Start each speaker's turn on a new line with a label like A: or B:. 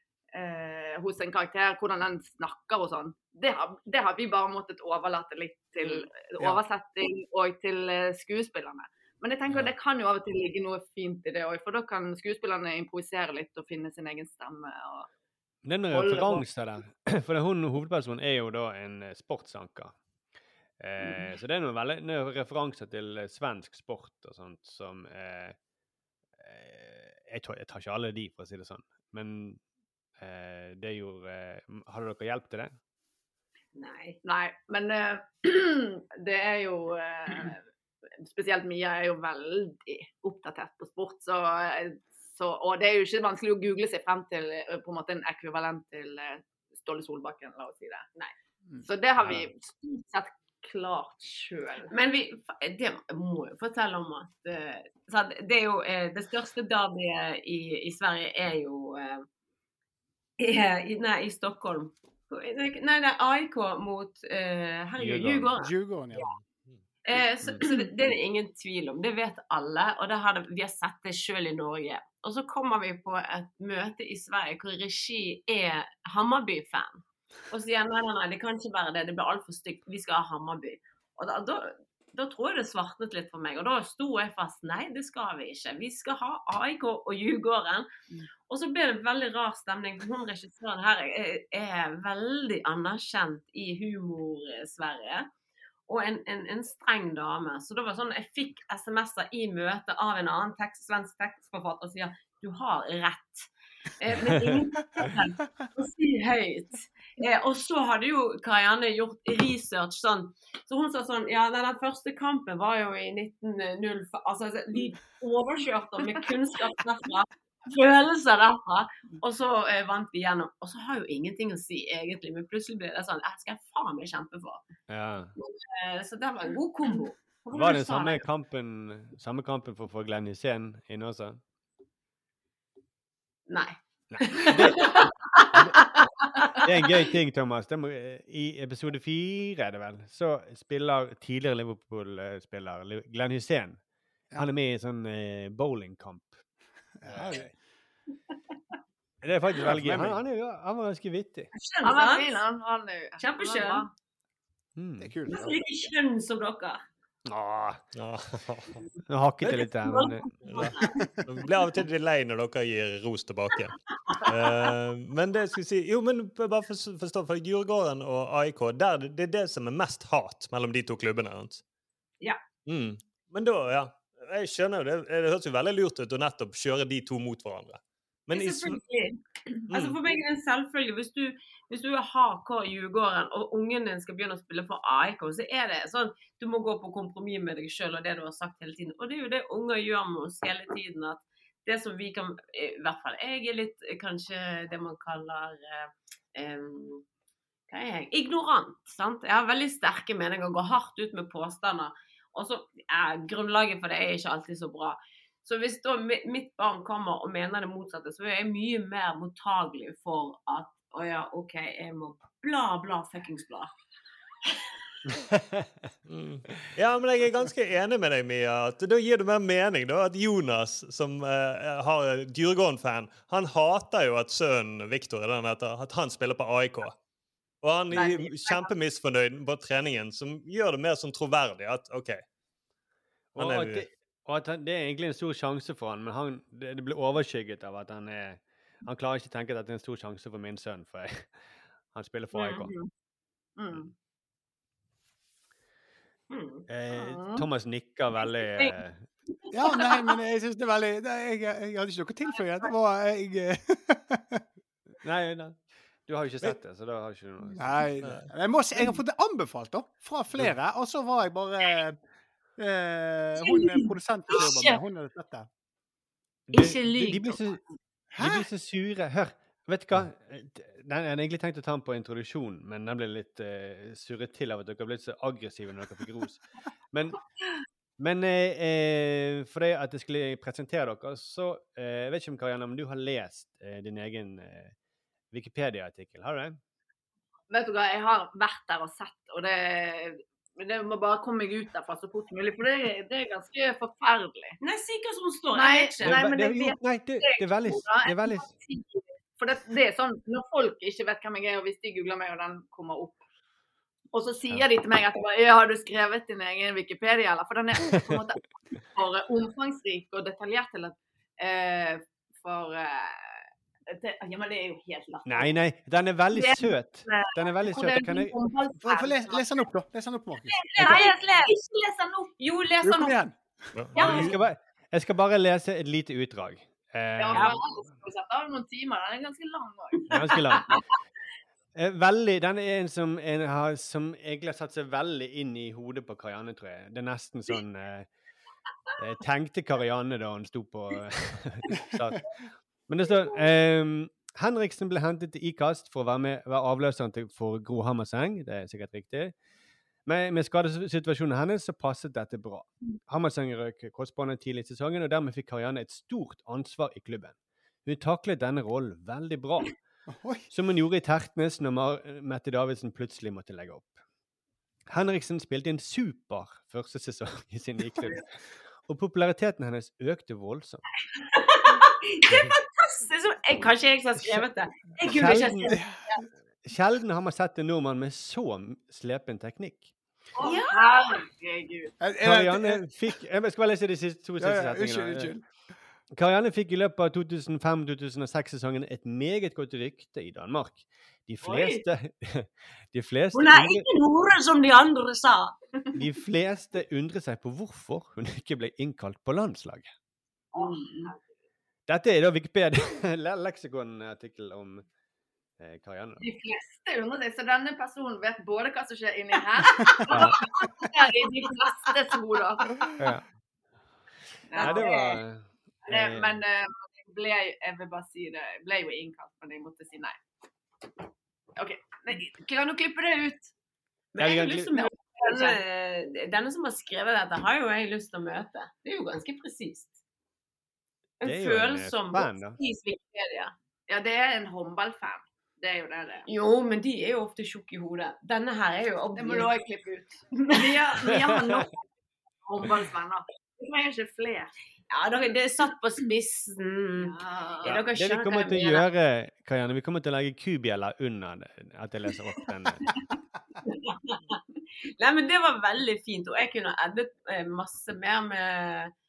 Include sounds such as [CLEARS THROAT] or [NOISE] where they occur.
A: eh, hos en karakter, hvordan den snakker og sånn, det har, det har vi bare måttet overlate litt til oversetting og til eh, skuespillerne. Men jeg tenker det kan jo av og til ligge noe fint i det òg, for da kan skuespillerne improvisere litt og finne sin egen stemme. Og...
B: Det er noen referanser der. [CLEARS THROAT] For hun hovedpersonen er jo da en eh, sportsanker. Eh, så det er noen, veldig, noen referanser til eh, svensk sport og sånt som eh, eh, jeg, tar, jeg tar ikke alle de, for å si det sånn. Men eh, det gjorde eh, Hadde dere hjelp til det?
C: Nei.
A: Nei, men [CLEARS THROAT] det er jo Spesielt Mia er jo veldig oppdatert på sport, så, så Og det er jo ikke vanskelig å google seg frem til på en måte en ekvivalent til Ståle Solbakken, la oss si det. Nei. Så det har vi stort sett klart sjøl.
C: Men vi, det må jo fortelle om at eh, det er jo eh, Det største derbyet i, i Sverige er jo eh, i, Nei, i Stockholm. Nei, det er AIK mot Herregud,
B: Djurgården.
D: Ja.
C: Eh, så, så det, det er det ingen tvil om. Det vet alle. Og det har det, vi har sett det sjøl i Norge. Og så kommer vi på et møte i Sverige hvor regi er Hammarby-fan. Og sier nei, nei, nei, det kan ikke være det. Det blir altfor stygt. Vi skal ha Hammarby. Og da, da, da tror jeg det svartnet litt for meg. Og da sto jeg fast. Nei, det skal vi ikke. Vi skal ha AIK og Djurgården. Og så ble det veldig rar stemning. Hun regissøren her er, er veldig anerkjent i humor-Sverige. Og en, en, en streng dame. Så det var sånn, Jeg fikk SMS-er i møte av en annen tekst, svensk tekstforfatter som sier du har rett. Eh, men ingen å si høyt. Eh, og så hadde jo Karianne gjort research sånn. Så hun sa sånn Ja, den første kampen var jo i 1905. Altså, vi overkjørte med kunnskap derfra. Følelser derfra. Og så eh, vant vi gjennom. Og så har jo ingenting å si, egentlig. Men plutselig ble det sånn Jeg skal faen meg kjempe for.
B: Ja.
C: Eh, så det var en god kombo.
B: Var det samme kampen, samme kampen for å få Glenn Hysén inne også?
C: Nei. [LAUGHS]
B: Det er en gøy ting, Thomas. Det må, I episode fire, er det vel, så spiller tidligere Liverpool-spiller Glenn Hussein Han er med i en sånn eh, bowlingkamp.
D: Ja, det-
B: Det er faktisk veldig gøy. Han, han, er, han var ganske vittig.
A: Han var fin, han. han er
C: Kjempeskjønn.
B: Mm.
D: Det er kult.
C: Nesten like skjønn som dere.
B: Nå hakket jeg litt der, men
E: Det blir av og til litt lei når dere gir ros tilbake. Uh, men det jeg skulle si Jo, men bare forstå, for Djurgården og AIK, der, det er det som er mest hat mellom de to klubbene? sant?
C: Ja.
E: Mm. Men da, ja. Jeg skjønner jo det. Det høres jo veldig lurt ut å nettopp kjøre de to mot hverandre. Men i Sv-
C: Altså
E: Mm.
C: For meg er det en selvfølge. Hvis du, hvis du er HK Djurgården, og ungen din skal begynne å spille for AIK, så er det sånn du må gå på kompromiss med deg sjøl og det du har sagt hele tiden. Og det er jo det unger gjør med oss hele tiden. at det som vi kan I hvert fall jeg er litt kanskje det man kaller eh, Hva er jeg? Ignorant. sant? Jeg har veldig sterke meninger går hardt ut med påstander. Og så ja, Grunnlaget for det er ikke alltid så bra. Så hvis da mitt barn kommer og mener det motsatte, så er jeg mye mer mottagelig for at å ja, OK, jeg må bla, bla, fuckings bla.
E: Mm. [LAUGHS] Ja, men jeg er ganske enig med deg, Mia. at Da gir det mer mening da, at Jonas, som eh, har Djurgården-fan, han hater jo at sønnen Viktor den heter, at han spiller på AIK. Og han er kjempemisfornøyd på treningen, som gjør det mer sånn troverdig at OK. Han er-
B: jo og at han, det er egentlig en stor sjanse for han, men han, det, det blir overskygget av at han er Han klarer ikke å tenke at det er en stor sjanse for min sønn, for jeg, [LAUGHS] han spiller for AIK.
A: Mhm. Mm.
C: Mm.
B: Eh, Thomas nikker veldig eh,
D: Ja, nei, men jeg syns det er veldig nei, jeg, jeg hadde ikke noe å tilføye. Det var jeg eh,
B: Nei, nei. Du har jo ikke sett det, så da har ikke du noe
D: Nei. nei. Jeg, må, jeg har fått det anbefalt, da. Fra flere. Og så var jeg bare eh, Hun er produsenten som jobber med, hun har sett det.
B: De-
C: Ikke
B: de-
C: lyv,
B: De blir så, de blir så sure. Hør, vet du hva? Den, jeg hadde egentlig tenkt å ta den på introduksjonen, men den ble litt uh, surret til av at dere ble så aggressive når dere fikk ros. Men, men uh, eh, for det at jeg skulle presentere dere, så uh, Jeg vet ikke om Karianne, om du har lest uh, din egen eh, Wikipedia-artikkel? Har du det?
A: Vet du hva, jeg har vært der og sett, og det, men det må bare komme meg ut derfra så fort som mulig. For det, det er ganske forferdelig.
C: Nei, si hva som står.
A: Nei,
C: ikke.
A: nei, men
B: det,
A: jeg
B: jo, nei, det, det er veldig, det er veldig
A: For det, det er sånn, når folk ikke vet hvem jeg er, og hvis de googler meg, og den kommer opp, og så sier de til meg at ja, har du skrevet din egen Wikipedia, eller? For den er på en måte [LAUGHS] for omfangsrik og detaljert til at eh, For eh, det, Ja, men det er jo helt latterlig.
B: Nei, nei, den er veldig
A: Det-
B: søt. Den er veldig søt.
A: er
B: Kan jeg,
D: Få les, les den opp, da. Les den opp, Markus.
A: Nei. Ikke les den opp!
C: Jo, les den
D: Kom
C: opp.
D: igjen.
A: Ja,
B: jeg, skal bare, jeg skal bare lese et lite utdrag. Eh,
A: Ja, vi sette av noen timer. Den er ganske lang òg.
B: Ganske lang. Eh, Veldig, Den er en som, en har, som egentlig har satt seg veldig inn i hodet på Karianne, tror jeg. Det er nesten sånn eh, eh, Tenkte Karianne da hun sto på eh, [LAUGHS] start. Men det står um, Henriksen ble hentet til IKAST for å være, med, være avløseren til, for Gro Hammerseng. Det er sikkert riktig. Men med skadesituasjonen hennes så passet dette bra. Hammerseng røk korsbåndet tidlig i sesongen, og dermed fikk Karianne et stort ansvar i klubben. Hun taklet denne rollen veldig bra. Som hun gjorde i Tertnes når Mar Mette Davidsen plutselig måtte legge opp. Henriksen spilte en super første sesong i sin klubb, [LAUGHS] og populariteten hennes økte voldsomt.
C: Det er fantastisk! som Jeg, kanskje jeg som har skrevet det. Jeg kunne ikke skrevet det.
B: sjelden har man sett en nordmann med så slepen teknikk.
A: Ja! herregud.
B: Karianne fikk Jeg skal bare lese de siste to siste
D: ja,
B: setningene. Karianne fikk i løpet av 2005-2006-sesongen et meget godt rykte i Danmark. De fleste, [LAUGHS] de fleste,
C: Hun er ikke noe som de andre sa.
B: de fleste undrer seg på hvorfor hun ikke ble innkalt på landslaget. Dette er da Wikipedia [LAUGHS] le- leksikonartikkel om eh, Karianne.
A: De fleste undrer seg, så denne personen vet både hva som skjer inni [LAUGHS] her, og hva i de fleste hoder.
B: Ja. Nei, det var
A: Det,
B: eh,
A: men eh, ble, jeg vil bare si det, jeg ble jo innkalt, men jeg måtte si nei. OK. Men Kan du klippe det ut?
C: Men jeg
B: Ja,
C: har lyst til å møte denne, denne som har skrevet dette, har jo jeg lyst til å møte. Det er jo ganske presist. En
B: eh,
C: følsom,
B: da.
C: Wikipedia.
A: Ja, det er en håndballfan. Det er jo det det er.
C: Jo, men de er jo ofte tjukke i hodet. Denne her er jo
A: Det må du òg klippe ut. [LAUGHS] Vi Mia har nok [LAUGHS] håndballvenner. Vi trenger ikke flere.
C: Ja, dere, det er satt på spissen.
A: Ja.
C: Dere
B: Det vi kommer til å gjøre, Karianne, vi kommer til å legge kubjeller under det, at jeg leser opp den. [LAUGHS]
C: Nei, men det var veldig fint, og jeg kunne eddet eh, masse mer med eh,